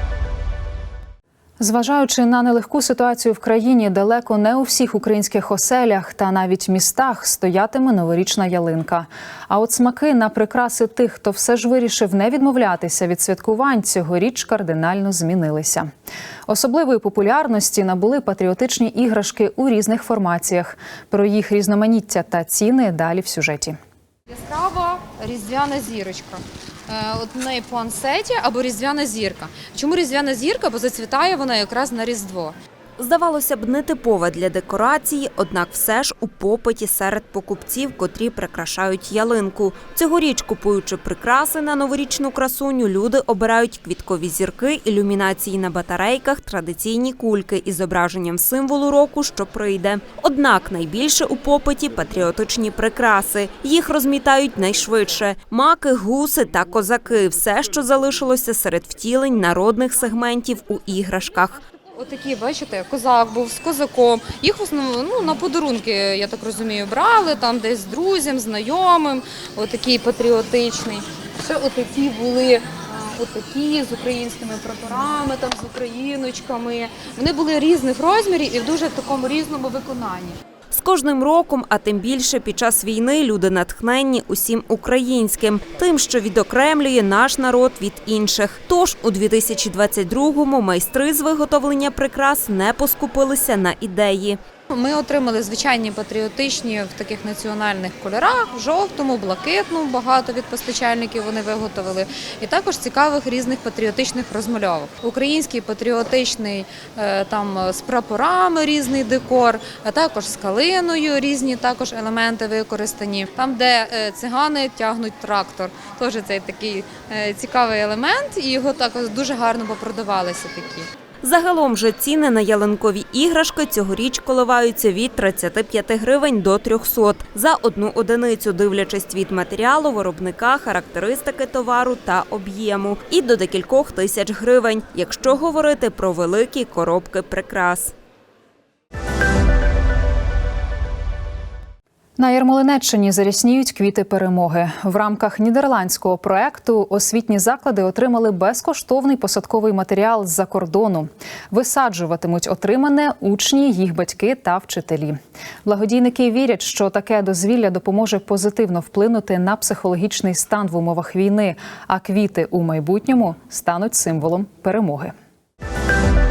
Зважаючи на нелегку ситуацію в країні, далеко не у всіх українських оселях та навіть містах стоятиме новорічна ялинка. А от смаки на прикраси тих, хто все ж вирішив не відмовлятися від святкувань, цьогоріч кардинально змінилися. Особливої популярності набули патріотичні іграшки у різних формаціях. Про їх різноманіття та ціни далі в сюжеті. Яскрава різдвяна зірочка. Е, неї плансеті або різдвяна зірка. Чому різдвяна зірка? Бо зацвітає вона якраз на Різдво. Здавалося б, нетипова для декорації, однак все ж у попиті серед покупців, котрі прикрашають ялинку. Цьогоріч, купуючи прикраси на новорічну красуню, люди обирають квіткові зірки, ілюмінації на батарейках, традиційні кульки із зображенням символу року, що прийде. Однак найбільше у попиті патріотичні прикраси. Їх розмітають найшвидше: маки, гуси та козаки все, що залишилося серед втілень народних сегментів у іграшках. Отакі, бачите, козак був з козаком. Їх в основному ну, на подарунки, я так розумію, брали там десь з друзям, знайомим. Отакий патріотичний. Ще отакі були. Отакі з українськими прапорами, там з україночками. Вони були різних розмірів і в дуже такому різному виконанні. З кожним роком, а тим більше під час війни, люди натхненні усім українським, тим, що відокремлює наш народ від інших. Тож у 2022-му майстри з виготовлення прикрас не поскупилися на ідеї. Ми отримали звичайні патріотичні в таких національних кольорах, в жовтому, блакитному, багато від постачальників вони виготовили, і також цікавих різних патріотичних розмальовок. Український патріотичний е, там з прапорами різний декор, а також з калиною різні також елементи використані. Там, де е, цигани тягнуть трактор, теж цей такий е, цікавий елемент, і його також дуже гарно попродавалися такі. Загалом же ціни на ялинкові іграшки цьогоріч коливаються від 35 гривень до 300 за одну одиницю, дивлячись від матеріалу, виробника, характеристики товару та об'єму, і до декількох тисяч гривень, якщо говорити про великі коробки прикрас. На Ярмолинеччині зарясніють квіти перемоги. В рамках нідерландського проекту освітні заклади отримали безкоштовний посадковий матеріал з-за кордону. Висаджуватимуть отримане учні, їх батьки та вчителі. Благодійники вірять, що таке дозвілля допоможе позитивно вплинути на психологічний стан в умовах війни, а квіти у майбутньому стануть символом перемоги.